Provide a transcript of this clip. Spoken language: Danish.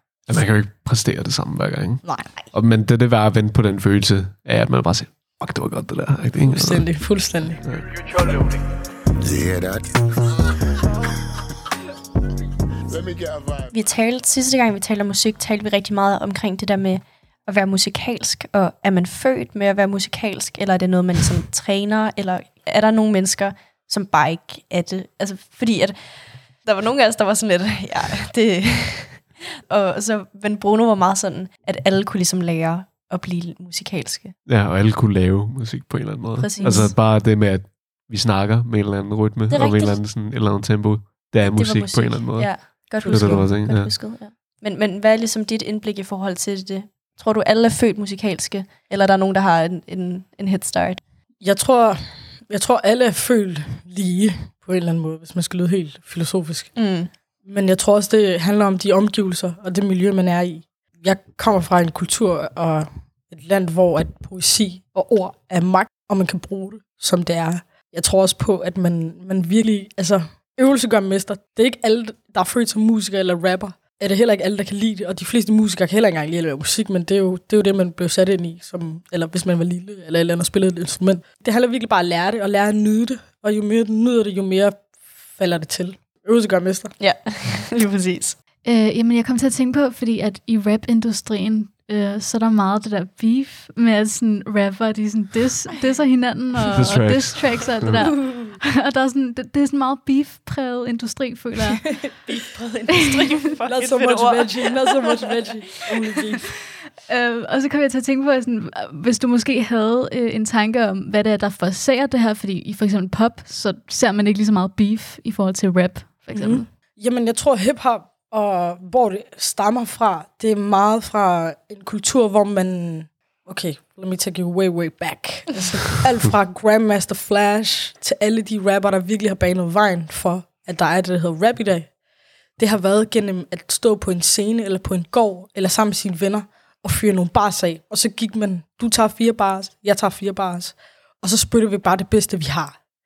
Ja, man kan jo ikke præstere det samme hver gang. Nej, Og, men det er det værd at vente på den følelse af, at man bare siger, fuck, det var godt det der. Ikke? fuldstændig, fuldstændig. You hear that? Let me get a vibe. Vi talte, sidste gang vi talte om musik, talte vi rigtig meget omkring det der med at være musikalsk, og er man født med at være musikalsk, eller er det noget, man ligesom træner, eller er der nogle mennesker, som bare ikke er det? Altså, fordi at der var nogle af os, der var sådan lidt, ja, det... og så, men Bruno var meget sådan, at alle kunne ligesom lære at blive musikalske. Ja, og alle kunne lave musik på en eller anden måde. Præcis. Altså bare det med, at vi snakker med en eller anden rytme, Det er og med en eller anden, sådan, et eller andet tempo. Det er musik, det var på en eller anden måde. Ja, godt Det er husket. det, var tænkt, godt ja. husket ja. men, men hvad er ligesom dit indblik i forhold til det? Tror du, alle er født musikalske? Eller er der nogen, der har en, en, en head start? Jeg tror, jeg tror, alle er følt lige på en eller anden måde, hvis man skal lyde helt filosofisk. Mm. Men jeg tror også, det handler om de omgivelser og det miljø, man er i. Jeg kommer fra en kultur og et land, hvor at poesi og ord er magt, og man kan bruge det, som det er. Jeg tror også på, at man, man virkelig... Altså, øvelse gør mester. Det er ikke alle, der er født som musiker eller rapper. Er det heller ikke alle, der kan lide det. Og de fleste musikere kan heller ikke engang lide at lave musik, men det er, jo, det er jo det, man blev sat ind i, som, eller hvis man var lille, eller et eller andet spillede et instrument. Det handler virkelig bare om at lære det, og lære at nyde det. Og jo mere du nyder det, jo mere falder det til. Øvelse gør mester. Ja, lige præcis. Øh, jamen, jeg kom til at tænke på, fordi at i rap-industrien, øh, så er der meget det der beef med, at sådan, rapper, de sådan diss, disser hinanden, og, Diss og tracks. diss tracks og alt det der. og der er sådan, det, det er sådan meget beef-præget industri, føler jeg. Not so much veggie, not so much veggie. Only beef. Øh, og så kom jeg til at tænke på, at sådan, hvis du måske havde øh, en tanke om, hvad det er, der forsager det her, fordi i for eksempel pop, så ser man ikke lige så meget beef i forhold til rap, for eksempel. Mm. Jamen, jeg tror, hip-hop og hvor det stammer fra, det er meget fra en kultur, hvor man... Okay, let me take you way, way back. Altså, alt fra Grandmaster Flash til alle de rapper, der virkelig har banet vejen for, at der er det, der hedder rap i dag. Det har været gennem at stå på en scene, eller på en gård, eller sammen med sine venner, og fyre nogle bars af. Og så gik man, du tager fire bars, jeg tager fire bars. Og så spytter vi bare det bedste, vi har.